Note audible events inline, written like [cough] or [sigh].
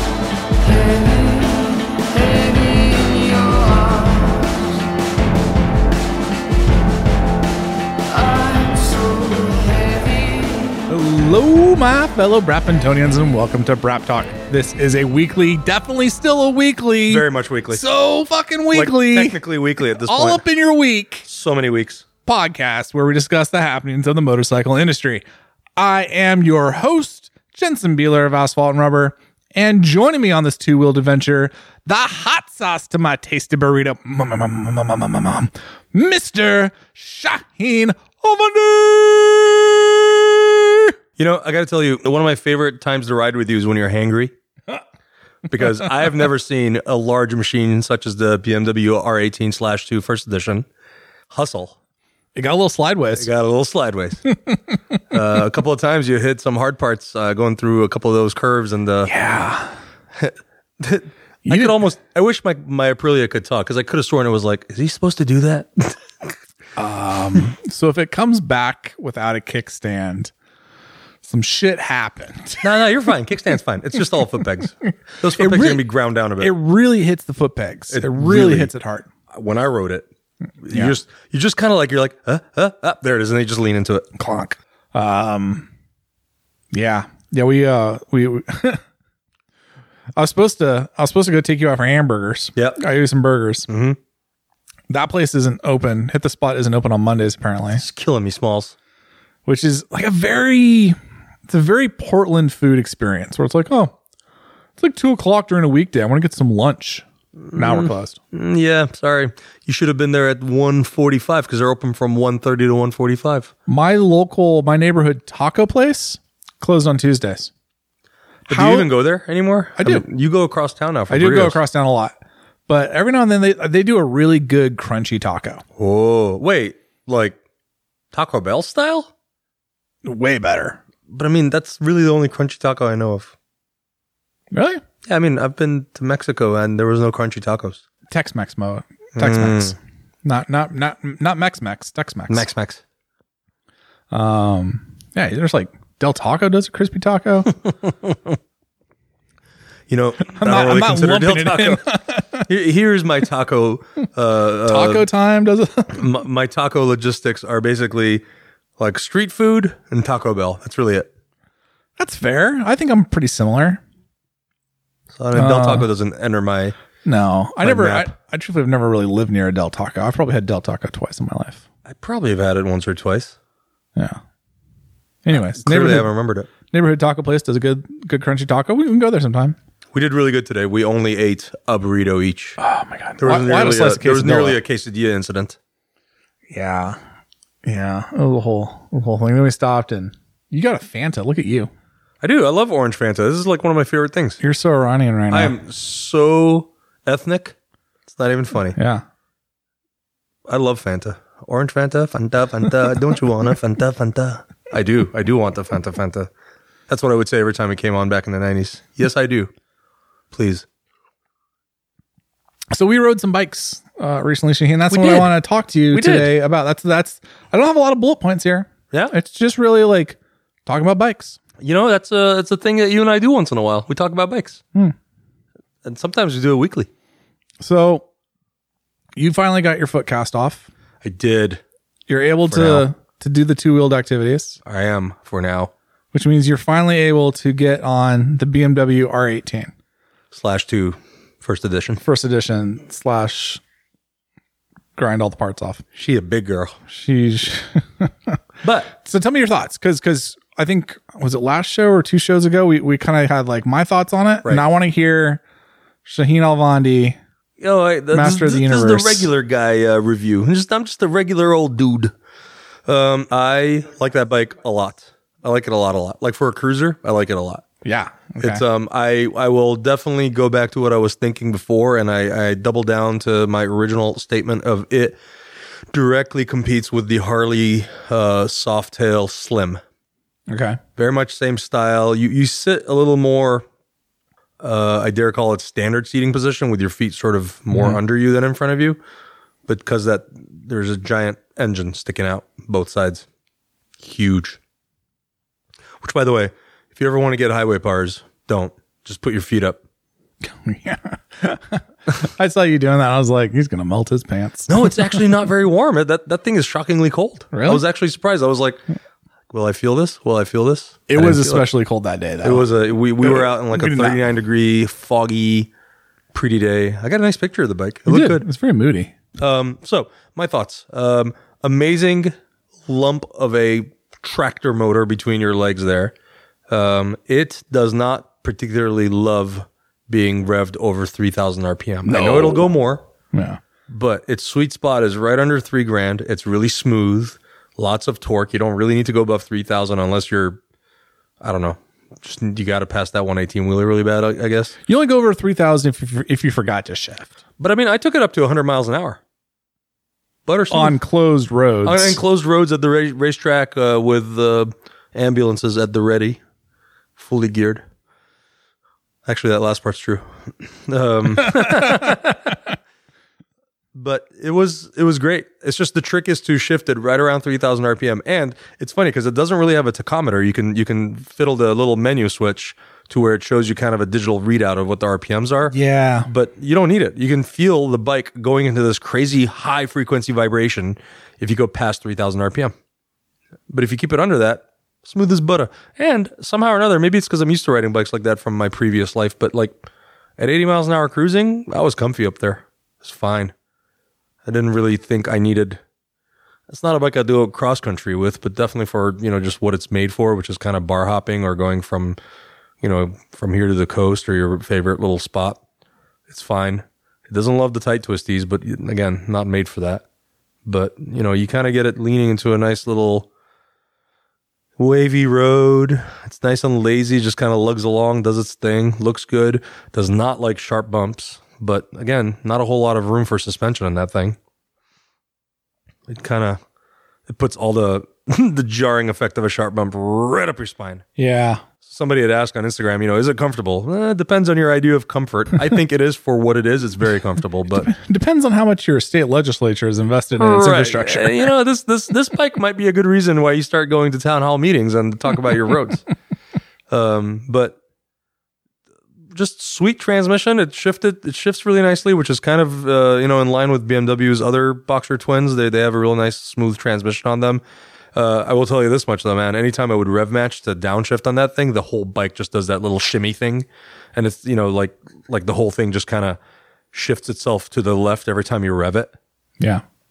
heavy, heavy in your arms. I'm so heavy. Hello, my fellow Braptonians, and welcome to Brap Talk. This is a weekly, definitely still a weekly, Very much weekly. so fucking Like, weekly, technically weekly at this all point. up in your week so many weeks. podcast where we discuss the happenings of the motorcycle industry. I am your host, Jensen Beeler of Asphalt and Rubber, and joining me on this two wheeled adventure, the hot sauce to my tasty burrito, Mister Shaheen Ovandi. You know, I got to tell you, one of my favorite times to ride with you is when [laughs] you're hangry. because I have never seen a large machine such as the BMW R18 slash 2 first edition hustle. It got a little It sideways. got a [laughs] little sideways. uh, a couple of times you hit some hard parts uh, going through a couple of those curves and the. [laughs] Yeah. I could almost. I wish my my Aprilia could talk because I could have sworn it was like, is he supposed to do that? So if it comes back without a kickstand, some shit happened. no, no, you're fine. Kickstand's fine. It's just all foot pegs. Those foot pegs really- are gonna be ground down a bit. It really hits the foot pegs. It, It really, really- hits it hard. when I wrote it, Yeah. you just you just kind of like you're like uh, uh, uh, there it is, and they just lean into it. Clonk. Um, yeah, yeah. We uh, we. we- [laughs] I was supposed to. I was supposed to go take you out for hamburgers. Yep. I do some burgers. Mm-hmm. That place isn't open. Hit the spot isn't open on Mondays apparently, It's killing me, Smalls. which is like a very. It's a very Portland food experience where it's like, oh, it's like two o'clock during a weekday. I want to get some lunch. Now we're closed. Mm, yeah, sorry. You should have been there at 1:45 because they're open from 1:30 to 1:45. My local, my neighborhood taco place closed on Tuesdays. But do How- you even go there anymore? I do. you go across town now. For I do go across town a lot, but every now and then they they do a really good crunchy taco. Oh wait, like Taco Bell style? Way better. But I mean, that's really the only crunchy taco I know of. Really? Yeah, I mean, I've been to Mexico and there was no crunchy tacos. Tex Mex mo Tex Mex. Not not not not Mex Mex. Tex Mex. Mm. Mex Mex. Um yeah, there's like Del Taco does a crispy taco. You know, not- I'm I do [laughs] not I'm really not consider Del lumping it in. Taco. [laughs] Here- Here's my taco [laughs] [laughs] uh, taco time does a my, my taco logistics are basically like street food and Taco Bell. That's really it. That's fair. I think I'm pretty similar. So I mean, Uh. Del Taco doesn't enter my. No. I never I, map. I truthfully have never really lived near a Del Taco. I've probably had Del Taco twice in my life. I probably have had it once or twice. Yeah. Anyways, Clearly, I haven't neighborhood, remembered it. neighborhood taco place does a good good crunchy taco. We can go there sometime. We did really good today. We only ate a burrito each. Oh my god. There was, Why- why nearly, slice a, of there was quesadilla? nearly a quesadilla incident. Yeah. Yeah. Oh, the whole the whole thing. Then we stopped and you got a Fanta. Look at you. I do. I love orange Fanta. This is like one of my favorite things. You're so Iranian right now. I am so ethnic. It's not even funny. Yeah. I love Fanta. Orange Fanta, Fanta, [laughs] Fanta. Don't you wanna Fanta, Fanta? I do. I do want the Fanta, Fanta. That's what I would say every time it came on back in the nineties. Yes, I do. Please. So we rode some bikes uh, recently, Shaheen. That's We what I did. want to talk to you We did. today about. That's that's. I don't have a lot of bullet points here. Yeah. It's just really like talking about bikes. You know, that's a that's a thing that you and I do once in a while. We talk about bikes, and sometimes we do it weekly. So you finally got your foot cast off. I did. You're able to to do the two wheeled activities, I am for now. which means you're finally able to get on the BMW R18 Slash two, first edition. first edition slash grind all the parts off. She a big girl, Sheesh. [laughs] but so tell me your thoughts, because because I think was it last show or two shows ago we we kind of had like my thoughts on it, and I want to hear Shaheen Alvandi. oh, I, this, Master of this- the this is universe. the regular guy uh, review. I'm just I'm just a regular old dude. Um, I like that bike a lot. I like it a lot, a lot. Like for a cruiser, I like it a lot. Yeah, It's um, I I will definitely go back to what I was thinking before, and I I double down to my original statement of it directly competes with the Harley uh, Softail Slim. okay. Very much same style. You you sit a little more. Uh, I dare call it standard seating position with your feet sort of more under you than in front of you, because that there's a giant engine sticking out both sides, huge. Which, by the way, if you ever want to get highway bars, don't just put your feet up. [laughs] I saw you doing that. I was like, he's gonna melt his pants. No, it's actually not very warm. It- That that thing is shockingly cold. Really? I was actually surprised. I was like, "Will I feel this? Will I feel this?" It I was didn't feel especially cold that day. Though. It was a we, we were out in like Oh. Uh, We a did not- 39 degree foggy pretty day. I got a nice picture of the bike. It It looked did. good. It was very moody. Um, so my thoughts. Um, amazing lump of a tractor motor between your legs there. Um, it does not particularly love being revved over 3000 RPM. I know it'll go more, Yeah. but its sweet spot is right under three grand. It's really smooth, lots of torque. You don't really need to go above 3000 unless you're, I don't know, just you got to pass that 118 wheeler really bad, I, I guess. You only go over three thousand if you, if you forgot to shift But I mean, I took it up to 100 miles an hour. Butter smooth. on closed roads. on Uh, enclosed roads at the ra- racetrack uh, with the ambulances at the ready, fully geared. Actually, that last part's true. [laughs] Um, [laughs] but it was it was great. It's just the trick is to shift it right around three thousand RPM, and it's funny because it doesn't really have a tachometer. You can you can fiddle the little menu switch to where it shows you kind of a digital readout of what the RPMs are yeah. but you don't need it. You can feel the bike going into this crazy high frequency vibration if you go past 3000 RPM. But if you keep it under that, smooth as butter. And somehow or another, maybe it's because I'm used to riding bikes like that from my previous life, but like at 80 miles an hour cruising, I was comfy up there. It's fine. I didn't really think I needed. It's not a bike I'd do cross country with, but definitely for, you know, just what it's made for, which is kind of bar hopping or going from, you know, from here to the coast or your favorite little spot. It's fine. It doesn't love the tight twisties, but again, not made for that. But you know, you kind of get it leaning into a nice little wavy road. It's nice and lazy, just kind of lugs along, does its thing, looks good, does not like sharp bumps, but again, not a whole lot of room for suspension on that thing. It kind of it puts all the [laughs] the jarring effect of a sharp bump right up your spine Yeah. somebody had asked on Instagram, you know, is it comfortable? Eh, it depends on your idea of comfort. I think it is for what it is. It's very comfortable, but Depends on how much your state legislature is invested in its Right. infrastructure. Eh, You know, this this this bike might be a good reason why you start going to town hall meetings and talk about [laughs] your roads. Um, but just sweet transmission. It shifted. It shifts really nicely, which is kind of uh, you know in line with BMW's other Boxer Twins. They they have a real nice smooth transmission on them. Uh, I will tell you this much though, man. Anytime I would rev match to downshift on that thing, the whole bike just does that little shimmy thing, and it's you know like like the whole thing just kind of shifts itself to the left every time you rev it. Yeah.